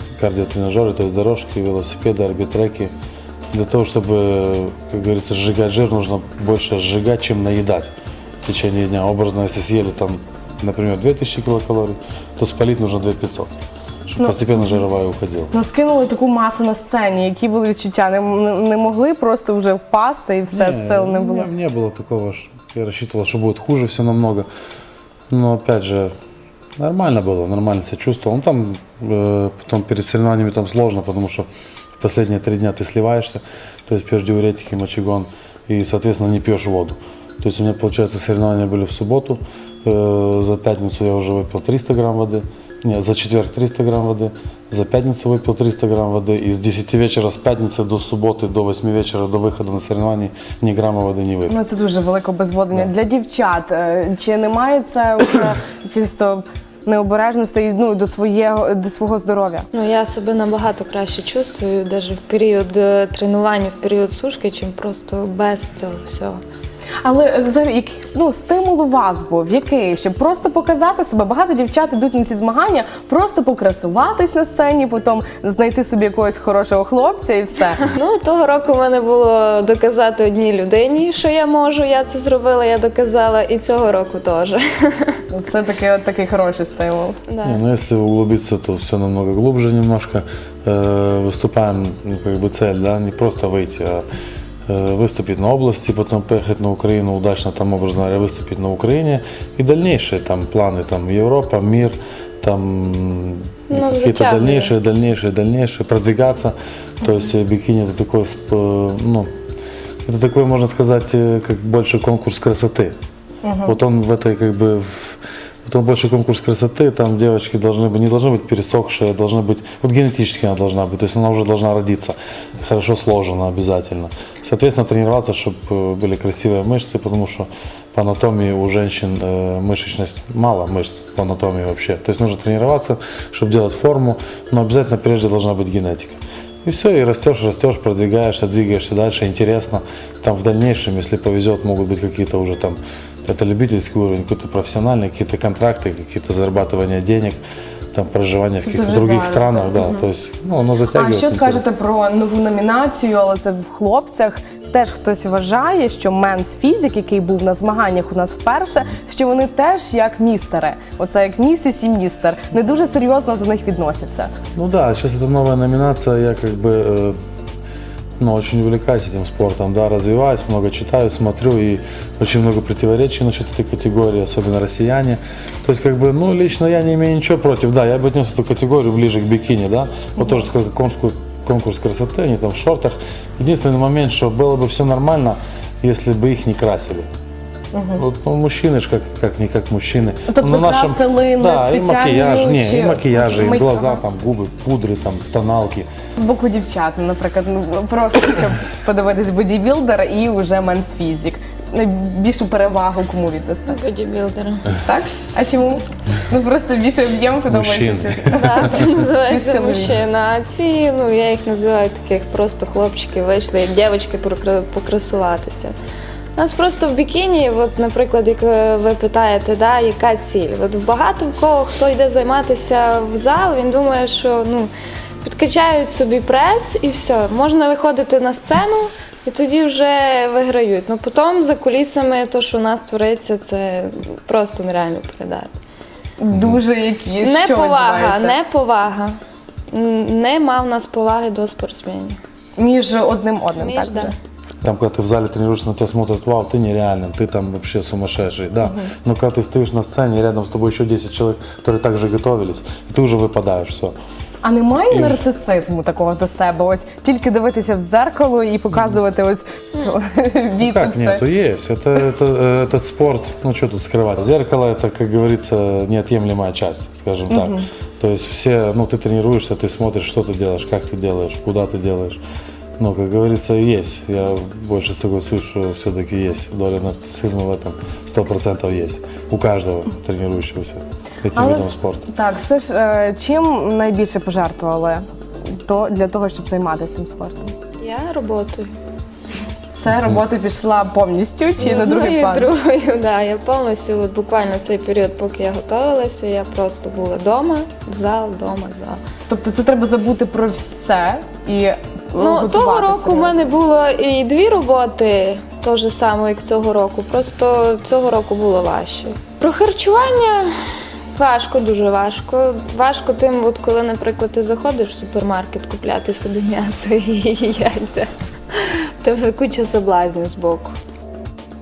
кардиотренажеры, то есть дорожки, велосипеды, арбитреки. Для того, чтобы, как говорится, сжигать жир, нужно больше сжигать, чем наедать в течение дня, образно, если съели там, например, 2000 килокалорий, то спалить нужно 2500. Щоб ну, постепенно жировая уходила. Ну, скинули таку масу на сцені, які були відчуття, не, не могли просто вже впасти і все, не, сил не було? Не, не було такого, я рассчитывал, що буде хуже все намного. Но опять же, нормально было, нормально себя чувствовал. Ну, там е, э, потом перед соревнованиями там сложно, потому что в последние три дня ты сливаешься, то есть пьешь диуретики, мочегон, и, соответственно, не пьешь воду. Тобто то есть у меня, получается, соревнования были в субботу. Е, за пятницу я уже выпил 300 грамм воды. Нет, за четверг 300 грамм воды. За пятницу выпил 300 грамм воды. И с 10 вечера, с пятницы до субботы, до 8 вечера, до виходу на соревновані, ні грама води не випив. Ну, це дуже велике безводення. Для дівчат е, чи немає це вже якихось то необережностей ну, до, своєго, до свого здоров'я? Ну, я себе набагато краще чувствую, навіть в період е, тренування, в період сушки, чим просто без цього всього. Але взагалі який ну, стимул у вас був, який? Щоб просто показати себе. Багато дівчат йдуть на ці змагання, просто покрасуватись на сцені, потім знайти собі якогось хорошого хлопця і все. Ну того року в мене було доказати одній людині, що я можу. Я це зробила, я доказала, і цього року теж. Ну, це такий от такий хороший стимул. Да. Не, ну, если углубиться, то все намного глубже немножко. Е, виступаємо, ну, как цель, да, не просто вийти. а Е, выступить на области, потом поехать на Украину, удачно там, образно говоря, выступить на Украине. И дальнейшие там планы, там Европа, мир, там ну, какие-то дальнейшие, дальнейшие, дальнейшие, продвигаться. Mm-hmm. То тобто есть бикини это такой, ну, это такой, можно сказать, как больше конкурс красоты. Угу. Вот он в этой как бы в вот он больше конкурс красоты, там девочки должны быть, не должны быть пересохшие, должны быть, вот генетически она должна быть, то есть она уже должна родиться, хорошо сложена обязательно. Соответственно, тренироваться, чтобы были красивые мышцы, потому что по анатомии у женщин э, мышечность, мало мышц по анатомии вообще. То есть нужно тренироваться, чтобы делать форму, но обязательно прежде должна быть генетика. И все, и растешь, растешь, продвигаешься, двигаешься дальше, интересно. Там в дальнейшем, если повезет, могут быть какие-то уже там, Это любительский уровень, какой-то профессиональный, какие-то контракты, какие-то зарабатывания денег, там проживание в каких-то других заняты. странах. Да, Мгм. то есть, ну, оно А затягивает. що интерес. скажете про нову номінацію, але це в хлопцях? Теж хтось вважає, що менс фізік, який був на змаганнях у нас вперше, що вони теж як містери, оце як місіс і містер, не дуже серйозно до них відносяться. Ну да, сейчас це новая номінація, я как э, ну, очень увлекаюсь этим спортом, да, развиваюсь, много читаю, смотрю, и очень много противоречий насчет этой категории, особенно россияне. То есть, как бы, ну, лично я не имею ничего против, да, я бы отнес эту категорию ближе к бикини, да, вот тоже такой конкурс, конкурс красоты, они там в шортах. Единственный момент, что было бы все нормально, если бы их не красили. Угу. Вот, ну, мужчины ж как, как не мужчины. Тобто на нашем, красили да, і макіяж, ні, і макіяж, і глаза, там, губи, пудри, там, тоналки. З боку дівчат, наприклад, ну, просто щоб подивитись бодібілдер і вже менсфізік. Найбільшу ну, перевагу кому віддасте? Бодібілдера. Так? А чому? Ну просто більше об'єм подобається. Мужчин. Мужчина. А ці, ну я їх називаю таких просто хлопчиків, вийшли як дівчатки покрасуватися. У нас просто в бікіні, от, наприклад, як е, ви питаєте, да, яка ціль? От багато в кого хто йде займатися в зал, він думає, що ну, підкачають собі прес і все. Можна виходити на сцену і тоді вже виграють. Ну потім за кулісами, то, що у нас твориться, це просто нереально передати. Дуже якісь. що Неповага, неповага. Нема в нас поваги до спортсменів. Між одним одним, Між, так? да там, когда ты в зале тренируешься, на тебя смотрят, вау, ты нереальным, ты там вообще сумасшедший, да. Угу. Но когда ты стоишь на сцене, рядом с тобой еще 10 человек, которые также готовились, и ты уже выпадаешь, все. А немає І- нарцисизму такого до себе? Ось тільки дивитися в дзеркало і показувати ось Как біцепси. нет, есть. Это, это, э, этот спорт, ну что тут скрывать. Зеркало это, как говорится, неотъемлемая часть, скажем так. То есть все, ну ты тренируешься, ты смотришь, что ты делаешь, как ты делаешь, куда ты делаешь. Ну, как говорится, есть. Я больше соглашусь, что все-таки есть. Доля нарциссизма в этом 100% есть. У каждого тренирующегося этим видом спорта. Так, все ж е, чим найбільше пожертвували то для того, щоб займатися цим спортом? Я роботою. Все, робота пішла повністю чи на другий Ну, план? другою, да. Я повністю, от буквально цей період, поки я готувалася, я просто була вдома, зал, вдома, зал. Тобто це треба забути про все і Ну, того року в мене було і дві роботи, то же саме, як цього року. Просто цього року було важче. Про харчування важко, дуже важко. Важко тим, от коли, наприклад, ти заходиш в супермаркет купляти собі м'ясо і яйця. Тебе куча соблазнів з боку.